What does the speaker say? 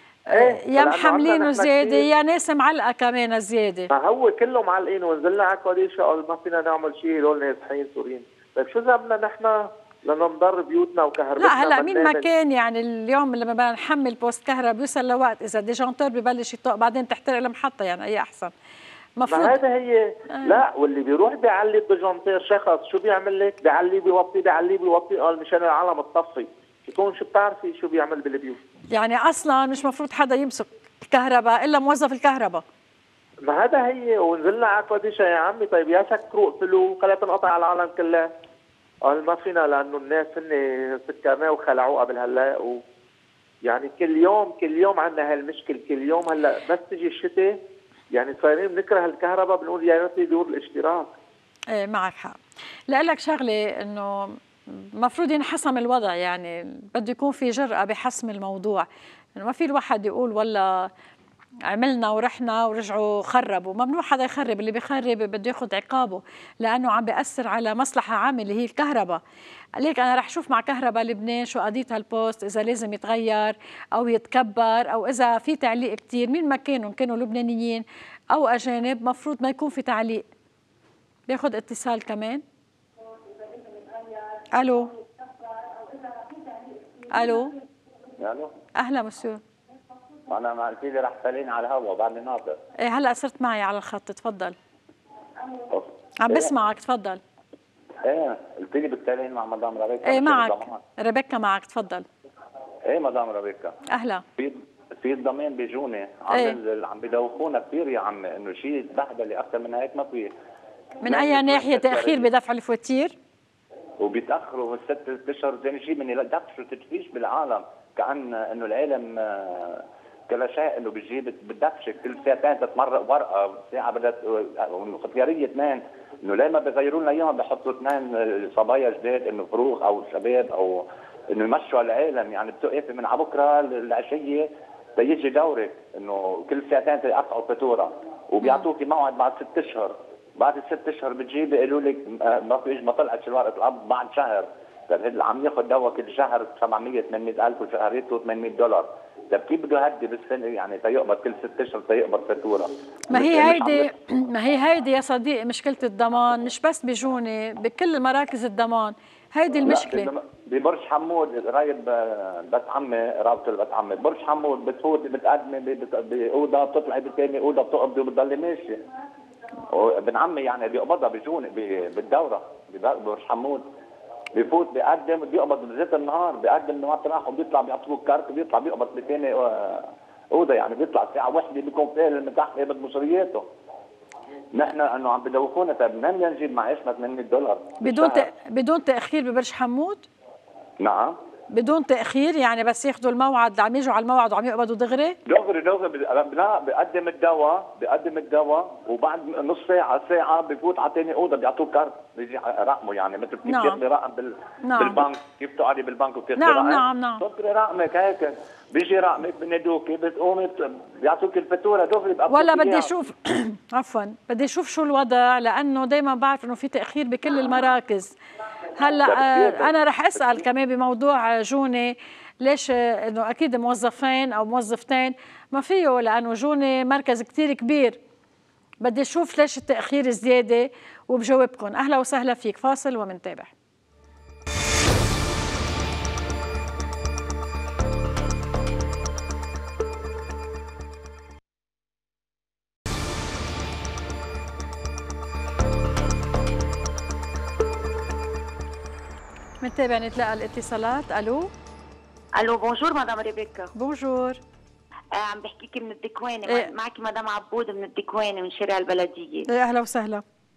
إيه يا محملينه زيادة يا ناس معلقه كمان زياده ما هو كله معلقين ونزلنا على كوريشا قال ما فينا نعمل شيء هدول نازحين سوريين. طيب شو ذنبنا نحن لأنه نضر بيوتنا وكهربتنا؟ لا هلا مين ما كان يعني اليوم لما بدنا نحمل بوست كهرباء بيوصل لوقت إذا ديجانتور ببلش يطق بعدين تحترق المحطة يعني أي أحسن. مفروض. ما هذا هي. آه. لا واللي بيروح بيعلي الديجانتور شخص. شو بيعمل لك؟ بيعلي بيوطي بيعلي بيوطي. قال مشان العالم تطفي يكون شو بتعرفي شو بيعمل بالبيوت؟ يعني أصلا مش مفروض حدا يمسك الكهرباء إلا موظف الكهرباء. ما هذا هي ونزلنا على كوديشا يا عمي. طيب يا سكروا اقفلوا خليها تنقطع على العالم كلها قال ما فينا لأنه الناس هن سكرناه وخلعوه قبل هلا و يعني كل يوم كل يوم عندنا هالمشكل. كل يوم هلا بس تجي الشتاء يعني صايرين بنكره الكهرباء بنقول يا ريت يدور الاشتراك. إيه معك حق. لك شغلة إنه المفروض ينحسم الوضع يعني بده يكون في جرأة بحسم الموضوع. يعني ما في الواحد يقول والله عملنا ورحنا ورجعوا خربوا. ممنوع حدا يخرب اللي بيخرب بده ياخذ عقابه لأنه عم بيأثر على مصلحة عامة اللي هي الكهرباء. عليك أنا رح أشوف مع كهرباء لبنان شو قضية هالبوست إذا لازم يتغير أو يتكبر أو إذا في تعليق كثير مين ما كانوا كانوا لبنانيين أو أجانب مفروض ما يكون في تعليق. بياخذ اتصال كمان. ألو. ألو. ألو. أهلا مسيو. أنا ما قلت لي رح تسأليني على الهوا بعدني ناطر إيه هلا صرت معي على الخط تفضل. عم بسمعك تفضل. إيه قلت لي بتسأليني مع مدام ربيكا إيه معك. ريبيكا معك تفضل. إيه مدام ربيكا أهلا. في في الضمان بيجوني. عم إيه؟ بنزل عم بيدوخونا كثير يا عمي إنه شيء بهدله أكثر من هيك ما في. من أي ناحية؟ تأخير بدفع الفواتير. وبيتأخروا ست اشهر ثاني شيء من يدفشوا تدفيش بالعالم كأن إنه العالم آه، كل شيء إنه بيجيب بتدفشك كل ساعتين تتمرق ورقة ساعة بدها اختياريه اثنين. إنه ليه ما بيغيروا لنا إياهم؟ بحطوا اثنين آه، صبايا جداد إنه فروخ أو شباب أو إنه يمشوا العالم. يعني بتوقفي من على بكرة العشية تيجي دورك إنه كل ساعتين تقطعوا فاتورة. وبيعطوكي موعد بعد ست أشهر. بعد الست أشهر بتجي بيقولوا لك آه، ما فيش ما طلعت ورقه القبض بعد شهر. طيب هذا عم ياخذ دواء كل شهر 700 800 ألف وشهريته 800 دولار. طيب كيف بده يهدي بالسنه يعني تيقبض كل ست أشهر تيقبض فاتورة. ما هي هيدي ما هي هيدي يا صديقي مشكلة الضمان مش بس بجوني بكل مراكز الضمان. هيدي المشكلة. بب- ببرج حمود قريب آه، بيت عمي رابطة بيت عمي. برج حمود بتفوتي بتقدمي بأوضة بتطلعي بثاني اوضه بتقبضي وبتضلي ماشي وابن عمي يعني بيقبضها بجون بالدورة ببرج حمود بفوت بيقدم بيقبض بزيت النهار بيقدم مطرح وبيطلع بيعطوه كارت بيطلع بيقبض بثاني آه، أوضة يعني بيطلع ساعة واحدة بيكون فاهم تحت قابض مصرياته. نحن إنه عم بدوخونا طيب منين نجيب معيشنا 800 دولار؟ بدون؟ ت... بدون تأخير ببرج حمود؟ نعم. بدون تأخير يعني بس ياخذوا الموعد عم يجوا على الموعد وعم يقبضوا دغري دغري دغري لا بقدم الدواء بقدم الدواء وبعد نص ساعة ساعة بفوت على ثاني أوضة بيعطوه كارت بيجي رقمه يعني مثل كيف نعم. تاخذي رقم بال... نعم. بالبنك كيف تقعدي بالبنك وتاخذي نعم، رقم نعم، نعم. تذكري رقمك هيك بيجي رقمك بندوكي بتقومي بت- بيعطوك الفاتورة دغري ولا بدي. أشوف عفوا بدي أشوف شو الوضع لأنه دائما بعرف إنه في تأخير بكل المراكز هلا؟ آه، أنا رح أسأل كمان بموضوع آه، جوني ليش آه، إنه أكيد موظفين أو موظفتين ما فيه لأنه جوني مركز كتير كبير. بدي أشوف ليش التأخير زيادة وبجاوبكم أهلا وسهلا فيك فاصل ومنتابع. منتابع نتلاقى الاتصالات. ألو؟ ألو بونجور مدام ريبيكا. بونجور. آه عم بحكيكي من الدكواني إيه. معك مدام عبود من الدكواني من شارع البلدية. إيه، أهلا وسهلا.